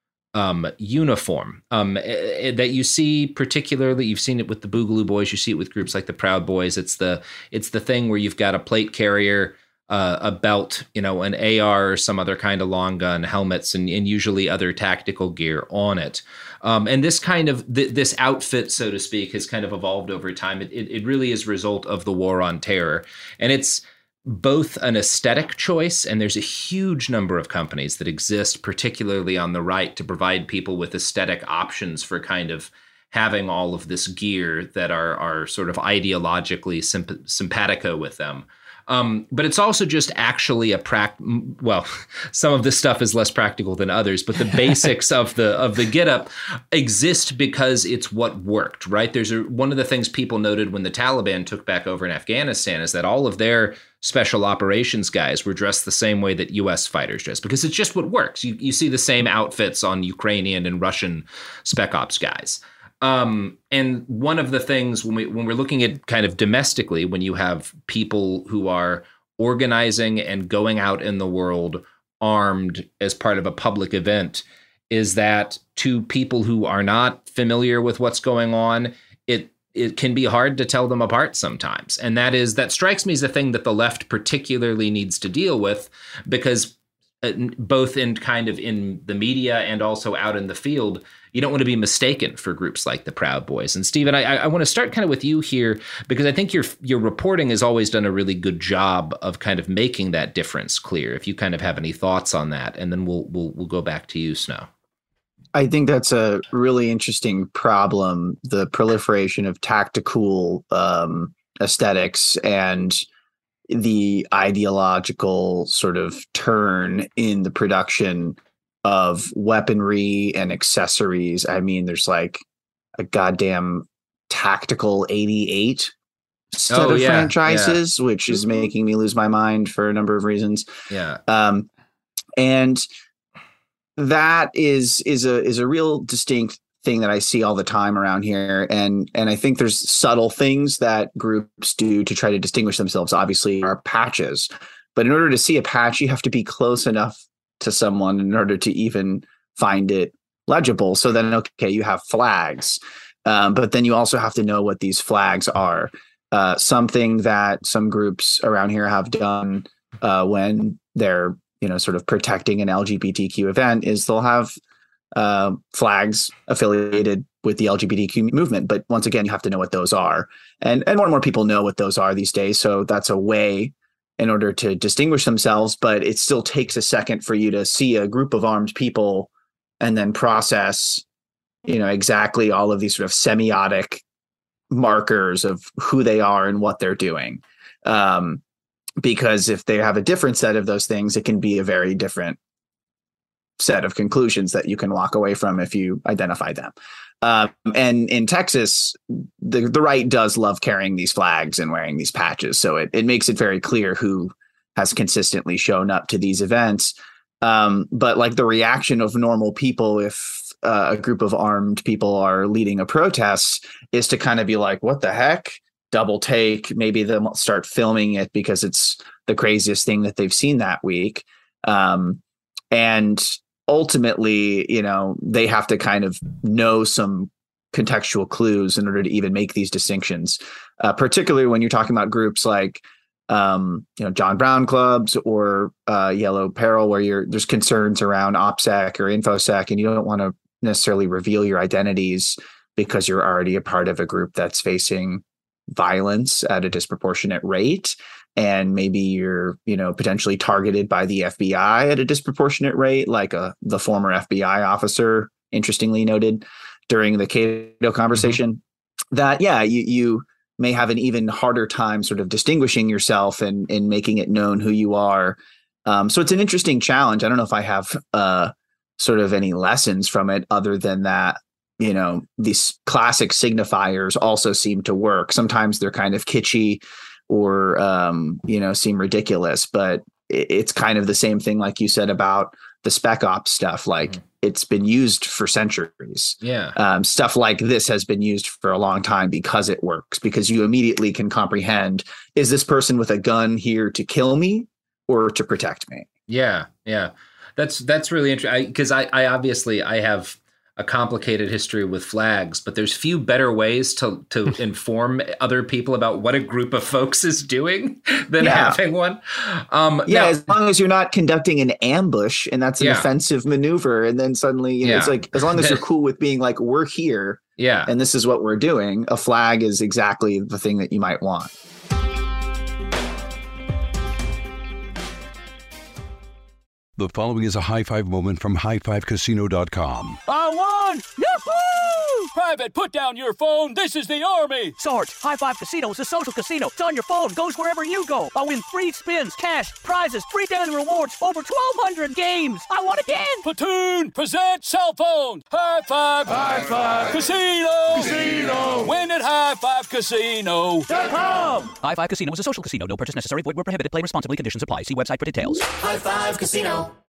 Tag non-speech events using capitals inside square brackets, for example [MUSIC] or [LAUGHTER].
um, uniform. Um, that you see particularly you've seen it with the boogaloo boys you see it with groups like the proud boys. It's the it's the thing where you've got a plate carrier uh, a belt you know an ar or some other kind of long gun helmets and, and usually other tactical gear on it. Um, and this kind of th- this outfit so to speak has kind of evolved over time. It, it, it really is a result of the war on terror. And it's both an aesthetic choice, and there's a huge number of companies that exist, particularly on the right, to provide people with aesthetic options for kind of having all of this gear that are are sort of ideologically symp- simpatico with them. Um, but it's also just actually a prac. Well, [LAUGHS] some of this stuff is less practical than others, but the [LAUGHS] basics of the of the get up exist because it's what worked, right? There's a, one of the things people noted when the Taliban took back over in Afghanistan is that all of their special operations guys were dressed the same way that U.S. fighters dress because it's just what works. You you see the same outfits on Ukrainian and Russian spec ops guys. Um, and one of the things when we when we're looking at kind of domestically, when you have people who are organizing and going out in the world armed as part of a public event, is that to people who are not familiar with what's going on, it it can be hard to tell them apart sometimes. And that is that strikes me as a thing that the left particularly needs to deal with because uh, both in kind of in the media and also out in the field, you don't want to be mistaken for groups like the Proud Boys. And Stephen, I, I want to start kind of with you here because I think your your reporting has always done a really good job of kind of making that difference clear. If you kind of have any thoughts on that, and then we'll we'll we'll go back to you, Snow. I think that's a really interesting problem: the proliferation of tactical um, aesthetics and the ideological sort of turn in the production of weaponry and accessories. I mean, there's like a goddamn tactical 88 set oh, of yeah, franchises, yeah. which is making me lose my mind for a number of reasons. Yeah. Um, and that is is a is a real distinct thing that I see all the time around here. And and I think there's subtle things that groups do to try to distinguish themselves. Obviously, are patches. But in order to see a patch, you have to be close enough to someone in order to even find it legible. So then, okay, you have flags, um, but then you also have to know what these flags are. Uh, something that some groups around here have done uh, when they're you know sort of protecting an LGBTQ event is they'll have uh, flags affiliated with the LGBTQ movement. But once again, you have to know what those are, and and more and more people know what those are these days. So that's a way in order to distinguish themselves, but it still takes a second for you to see a group of armed people and then process, you know, exactly all of these sort of semiotic markers of who they are and what they're doing. Um, because if they have a different set of those things, it can be a very different set of conclusions that you can walk away from if you identify them. Um, and in Texas, the the right does love carrying these flags and wearing these patches, so it it makes it very clear who has consistently shown up to these events. Um, but like the reaction of normal people, if uh, a group of armed people are leading a protest, is to kind of be like, "What the heck?" Double take. Maybe they'll start filming it because it's the craziest thing that they've seen that week. Um, and ultimately, you know, they have to kind of know some contextual clues in order to even make these distinctions, uh, particularly when you're talking about groups like, um, you know, John Brown clubs or uh, Yellow Peril, where you're there's concerns around OPSEC or InfoSec, and you don't want to necessarily reveal your identities because you're already a part of a group that's facing violence at a disproportionate rate and maybe you're you know potentially targeted by the FBI at a disproportionate rate like a uh, the former FBI officer interestingly noted during the Cato mm-hmm. conversation mm-hmm. that yeah you you may have an even harder time sort of distinguishing yourself and and making it known who you are um, so it's an interesting challenge I don't know if I have uh, sort of any lessons from it other than that you know these classic signifiers also seem to work sometimes they're kind of kitschy or um, you know seem ridiculous but it's kind of the same thing like you said about the spec ops stuff like mm-hmm. it's been used for centuries. Yeah. Um, stuff like this has been used for a long time because it works because you immediately can comprehend is this person with a gun here to kill me or to protect me? Yeah yeah. That's that's really interesting because I, I, I obviously i have a complicated history with flags, but there's few better ways to to [LAUGHS] inform other people about what a group of folks is doing than yeah. having one. Um, yeah, now, as long as you're not conducting an ambush and that's an yeah. offensive maneuver, and then suddenly you know, yeah. it's like as long as you're [LAUGHS] cool with being like we're here, yeah, and this is what we're doing, a flag is exactly the thing that you might want. The following is a high five moment from highfivecasino.com. I won! Yahoo! Private, put down your phone. This is the Army. Sarge, High Five Casino is a social casino. It's on your phone, goes wherever you go. I win free spins, cash, prizes, free daily rewards, over 1,200 games. I won again. Platoon, present cell phone. High Five. High Five. Casino. Casino. Win at High Five Casino. com. High Five Casino is a social casino. No purchase necessary. Void where prohibited. Play responsibly. Conditions apply. See website for details. High Five Casino.